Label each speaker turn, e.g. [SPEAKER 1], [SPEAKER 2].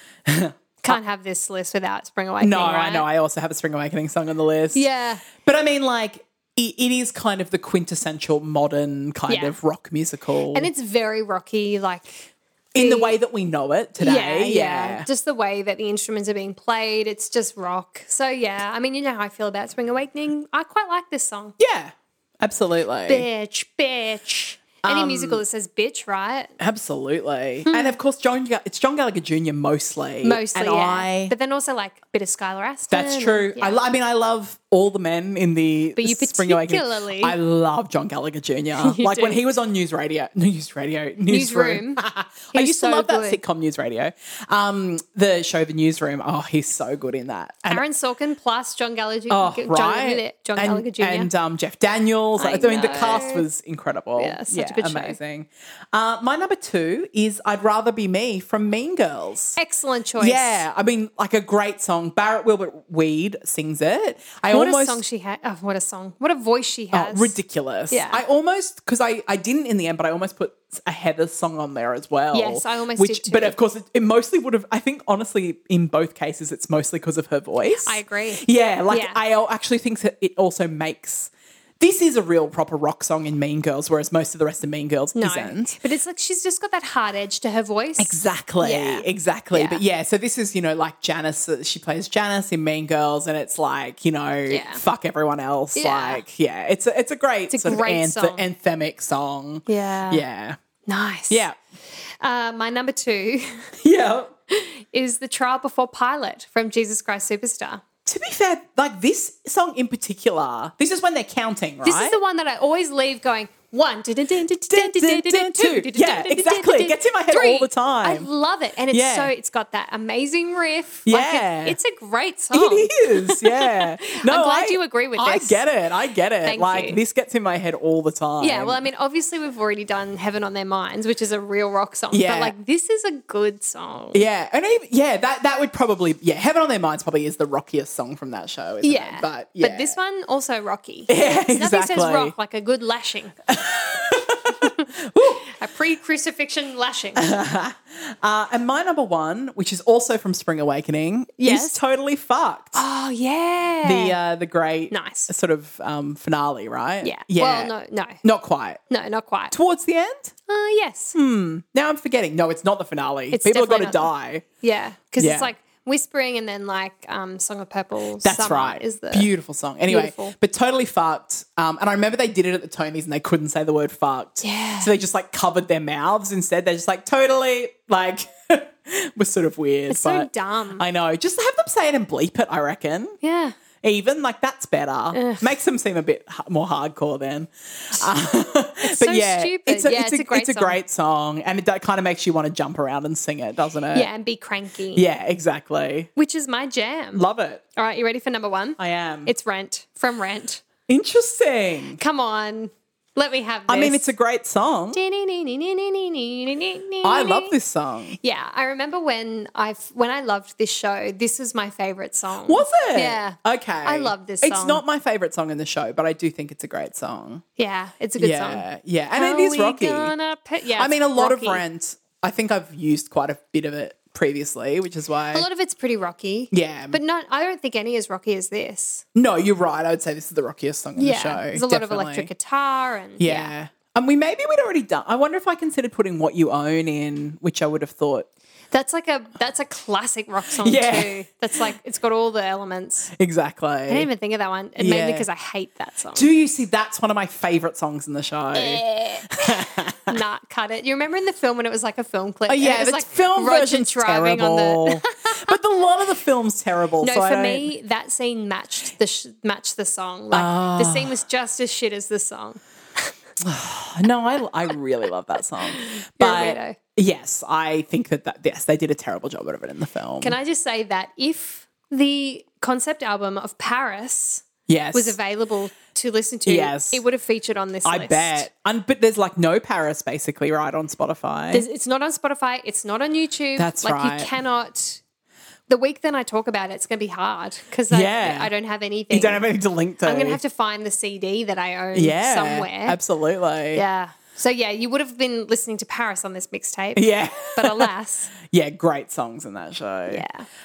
[SPEAKER 1] Can't have this list without Spring Awakening.
[SPEAKER 2] No, I
[SPEAKER 1] right?
[SPEAKER 2] know. I also have a Spring Awakening song on the list.
[SPEAKER 1] Yeah.
[SPEAKER 2] But I mean, like, it, it is kind of the quintessential modern kind
[SPEAKER 1] Yeah.
[SPEAKER 2] of rock musical.
[SPEAKER 1] And it's very rocky, like
[SPEAKER 2] in the way that we know it today.
[SPEAKER 1] yeah, yeah, Just the way that the instruments are being played, it's just rock. So yeah, I mean, you know how I feel about Spring Awakening. I quite like this song.
[SPEAKER 2] Yeah, Absolutely.
[SPEAKER 1] Bitch, bitch.
[SPEAKER 2] Um,
[SPEAKER 1] Any musical that says bitch, right?
[SPEAKER 2] Absolutely. And of course, John, Ga- it's John Gallagher Jr. mostly.
[SPEAKER 1] Hmm. Mostly,
[SPEAKER 2] And
[SPEAKER 1] yeah.
[SPEAKER 2] I.
[SPEAKER 1] but then also like a bit of Skylar Aston.
[SPEAKER 2] That's true.
[SPEAKER 1] Yeah.
[SPEAKER 2] I, lo- I mean, I love all the men in the
[SPEAKER 1] But you
[SPEAKER 2] Spring Awakening.
[SPEAKER 1] particularly-
[SPEAKER 2] I love John Gallagher Jr. like
[SPEAKER 1] do.
[SPEAKER 2] when he was on News Radio, News Radio, Newsroom.
[SPEAKER 1] Newsroom.
[SPEAKER 2] I
[SPEAKER 1] was
[SPEAKER 2] used to
[SPEAKER 1] so
[SPEAKER 2] love that
[SPEAKER 1] good.
[SPEAKER 2] sitcom News Radio. Um, the show The Newsroom. Oh, he's so good in that. And
[SPEAKER 1] Aaron Sorkin plus John Gallagher,
[SPEAKER 2] oh,
[SPEAKER 1] John,
[SPEAKER 2] right.
[SPEAKER 1] John
[SPEAKER 2] and,
[SPEAKER 1] Gallagher Jr.
[SPEAKER 2] and um, Jeff Daniels. I,
[SPEAKER 1] I
[SPEAKER 2] mean, the
[SPEAKER 1] know.
[SPEAKER 2] cast was incredible.
[SPEAKER 1] Yeah, such a good show.
[SPEAKER 2] amazing. Uh, my number two is "I'd Rather Be Me" from Mean Girls.
[SPEAKER 1] Excellent choice.
[SPEAKER 2] Yeah, I mean, like a great song. Barrett Wilbert Weed sings it. I
[SPEAKER 1] What
[SPEAKER 2] almost
[SPEAKER 1] a song she had. Oh, what a song. What a voice she
[SPEAKER 2] Oh,
[SPEAKER 1] has.
[SPEAKER 2] ridiculous.
[SPEAKER 1] Yeah.
[SPEAKER 2] I almost because I I didn't in the end, but I almost put a Heather song on there as well.
[SPEAKER 1] Yes, I almost
[SPEAKER 2] which,
[SPEAKER 1] did too.
[SPEAKER 2] But of course, it, it mostly would have. I think honestly, in both cases, it's mostly because of her voice.
[SPEAKER 1] I agree.
[SPEAKER 2] Yeah, like
[SPEAKER 1] Yeah.
[SPEAKER 2] I al- actually think that it also makes. This is a real proper rock song in Mean Girls, whereas most of the rest of Mean Girls
[SPEAKER 1] No.
[SPEAKER 2] isn't.
[SPEAKER 1] But it's like she's just got that hard edge to her voice.
[SPEAKER 2] Exactly,
[SPEAKER 1] Yeah.
[SPEAKER 2] exactly.
[SPEAKER 1] Yeah.
[SPEAKER 2] But yeah, so this is, you know, like Janice, uh, she plays Janice in Mean Girls, and it's like, you know,
[SPEAKER 1] Yeah.
[SPEAKER 2] fuck everyone else.
[SPEAKER 1] Yeah.
[SPEAKER 2] Like, yeah, it's a, it's a great
[SPEAKER 1] a
[SPEAKER 2] sort
[SPEAKER 1] great
[SPEAKER 2] of
[SPEAKER 1] song.
[SPEAKER 2] anth- anthemic song.
[SPEAKER 1] Yeah.
[SPEAKER 2] Yeah.
[SPEAKER 1] Nice.
[SPEAKER 2] Yeah.
[SPEAKER 1] Uh, my number two
[SPEAKER 2] Yeah.
[SPEAKER 1] is The Trial Before Pilot from Jesus Christ Superstar.
[SPEAKER 2] To be fair, like this song in particular, this is when they're counting, right?
[SPEAKER 1] This is the one that I always leave going one, dun, dun, dun, dun, dun, dun, dun, dun, dun,
[SPEAKER 2] Two.
[SPEAKER 1] two, dun, dun,
[SPEAKER 2] Yeah,
[SPEAKER 1] dun, dun, dun,
[SPEAKER 2] exactly.
[SPEAKER 1] dun,
[SPEAKER 2] It gets in my head all
[SPEAKER 1] three.
[SPEAKER 2] the time.
[SPEAKER 1] I love it, and it's
[SPEAKER 2] Yeah.
[SPEAKER 1] so it's got that amazing riff. like
[SPEAKER 2] Yeah.
[SPEAKER 1] it, it's a great song.
[SPEAKER 2] It is, yeah. No,
[SPEAKER 1] glad you agree with
[SPEAKER 2] I
[SPEAKER 1] this.
[SPEAKER 2] get it. I get it.
[SPEAKER 1] Thank
[SPEAKER 2] like
[SPEAKER 1] you.
[SPEAKER 2] this gets in my head all the time.
[SPEAKER 1] Yeah, well, I mean, obviously we've already done "Heaven on Their Minds," which is a real rock song.
[SPEAKER 2] Yeah.
[SPEAKER 1] but like this is a good song.
[SPEAKER 2] Yeah, and even, yeah, that that would probably yeah, Heaven on Their Minds probably is the rockiest song from that show. Isn't
[SPEAKER 1] Yeah,
[SPEAKER 2] it? but yeah,
[SPEAKER 1] this one also rocky.
[SPEAKER 2] yeah,
[SPEAKER 1] Nothing
[SPEAKER 2] exactly.
[SPEAKER 1] says rock like a good lashing. a pre-crucifixion lashing.
[SPEAKER 2] Uh, and my number one, which is also from Spring Awakening, is
[SPEAKER 1] Yes.
[SPEAKER 2] totally fucked.
[SPEAKER 1] Oh yeah.
[SPEAKER 2] The uh, the great
[SPEAKER 1] Nice.
[SPEAKER 2] sort of um, finale, right?
[SPEAKER 1] yeah.
[SPEAKER 2] yeah.
[SPEAKER 1] Well, no, no,
[SPEAKER 2] not quite.
[SPEAKER 1] no, not quite.
[SPEAKER 2] Towards the end.
[SPEAKER 1] Uh, yes.
[SPEAKER 2] Hmm. Now I'm forgetting. No, it's not the finale.
[SPEAKER 1] It's
[SPEAKER 2] People have got to
[SPEAKER 1] definitely not
[SPEAKER 2] die.
[SPEAKER 1] Yeah, because
[SPEAKER 2] Yeah.
[SPEAKER 1] it's like whispering and then like um, Song of Purple.
[SPEAKER 2] That's
[SPEAKER 1] Summer
[SPEAKER 2] right.
[SPEAKER 1] Is the
[SPEAKER 2] beautiful song. Anyway,
[SPEAKER 1] Beautiful.
[SPEAKER 2] but totally fucked. Um, and I remember they did it at the Tonys and they couldn't say the word fucked.
[SPEAKER 1] Yeah.
[SPEAKER 2] So they just like covered their mouths instead. They're just like totally like was sort of weird.
[SPEAKER 1] It's so
[SPEAKER 2] but
[SPEAKER 1] dumb.
[SPEAKER 2] I know. Just have them say it and bleep it, I reckon.
[SPEAKER 1] yeah.
[SPEAKER 2] Even like that's better. Makes them seem a bit h- more hardcore then. Uh, but
[SPEAKER 1] so
[SPEAKER 2] yeah,
[SPEAKER 1] stupid.
[SPEAKER 2] it's a,
[SPEAKER 1] Yeah,
[SPEAKER 2] it's, a, great it's a
[SPEAKER 1] song.
[SPEAKER 2] great song, and it that kind of makes you want to jump around and sing it, doesn't it?
[SPEAKER 1] Yeah, and be cranky.
[SPEAKER 2] uh, Yeah, exactly.
[SPEAKER 1] Which is my jam.
[SPEAKER 2] Love it.
[SPEAKER 1] All right, you ready for number one?
[SPEAKER 2] I am.
[SPEAKER 1] It's Rent from Rent.
[SPEAKER 2] interesting.
[SPEAKER 1] Come on. Let me have this.
[SPEAKER 2] I mean, it's a great song. I
[SPEAKER 1] I
[SPEAKER 2] love this song.
[SPEAKER 1] Yeah, I remember when I when I loved this show. This was my favorite song.
[SPEAKER 2] Was it?
[SPEAKER 1] Yeah.
[SPEAKER 2] Okay.
[SPEAKER 1] I love this
[SPEAKER 2] It's
[SPEAKER 1] song.
[SPEAKER 2] not my favorite song in the show, but I do think it's a great song.
[SPEAKER 1] Yeah, it's a good
[SPEAKER 2] yeah.
[SPEAKER 1] song.
[SPEAKER 2] Yeah. And
[SPEAKER 1] Are
[SPEAKER 2] it is
[SPEAKER 1] we
[SPEAKER 2] rocky.
[SPEAKER 1] gonna pe- yeah,
[SPEAKER 2] I mean, a
[SPEAKER 1] it's
[SPEAKER 2] lot
[SPEAKER 1] rocky.
[SPEAKER 2] of Rent, I think I've used quite a bit of it previously, which is why.
[SPEAKER 1] A lot of it's pretty rocky.
[SPEAKER 2] yeah.
[SPEAKER 1] But not, I don't think any as rocky as this.
[SPEAKER 2] no, you're right. I would say this is the rockiest song in
[SPEAKER 1] Yeah,
[SPEAKER 2] the show.
[SPEAKER 1] there's a lot of electric
[SPEAKER 2] definitely.
[SPEAKER 1] guitar and
[SPEAKER 2] Yeah. And we maybe we'd already done. I wonder if I considered putting "What You Own" in, which I would have thought
[SPEAKER 1] that's like a that's a classic rock song
[SPEAKER 2] Yeah.
[SPEAKER 1] too. That's like it's got all the elements.
[SPEAKER 2] exactly.
[SPEAKER 1] I didn't even think of that one, and mainly
[SPEAKER 2] Yeah.
[SPEAKER 1] because I hate that song.
[SPEAKER 2] Do you see? That's one of my favorite songs in the show.
[SPEAKER 1] Not cut it. You remember in the film when it was like a film clip?
[SPEAKER 2] Oh yeah,
[SPEAKER 1] and it was
[SPEAKER 2] but
[SPEAKER 1] like
[SPEAKER 2] it's film
[SPEAKER 1] Roger
[SPEAKER 2] version's
[SPEAKER 1] driving on the-
[SPEAKER 2] terrible. but the lot of the film's terrible.
[SPEAKER 1] No,
[SPEAKER 2] so I
[SPEAKER 1] for
[SPEAKER 2] don't-
[SPEAKER 1] me, that scene matched the sh- matched the song. Like the
[SPEAKER 2] Ah.
[SPEAKER 1] scene was just as shit as the song.
[SPEAKER 2] no, I, I really love that song.
[SPEAKER 1] You're a
[SPEAKER 2] But
[SPEAKER 1] weirdo.
[SPEAKER 2] yes, I think that, that yes, they did a terrible job of it in the film.
[SPEAKER 1] Can I just say that if the concept album of Paris
[SPEAKER 2] yes,
[SPEAKER 1] was available to listen to,
[SPEAKER 2] Yes.
[SPEAKER 1] it would have featured on this.
[SPEAKER 2] I
[SPEAKER 1] list.
[SPEAKER 2] bet. And but there's like no Paris basically, right on Spotify.
[SPEAKER 1] There's- it's not on Spotify. It's not on YouTube.
[SPEAKER 2] That's
[SPEAKER 1] like
[SPEAKER 2] right.
[SPEAKER 1] you cannot. The week that I talk about it, it's going to be hard because
[SPEAKER 2] Yeah.
[SPEAKER 1] I, I don't have anything.
[SPEAKER 2] you don't have anything to link to.
[SPEAKER 1] I'm going to have to find the CD that I own
[SPEAKER 2] yeah,
[SPEAKER 1] somewhere.
[SPEAKER 2] Absolutely.
[SPEAKER 1] Yeah. So yeah, you would have been listening to Paris on this mixtape.
[SPEAKER 2] Yeah.
[SPEAKER 1] But alas,
[SPEAKER 2] yeah, great songs in that show.
[SPEAKER 1] yeah.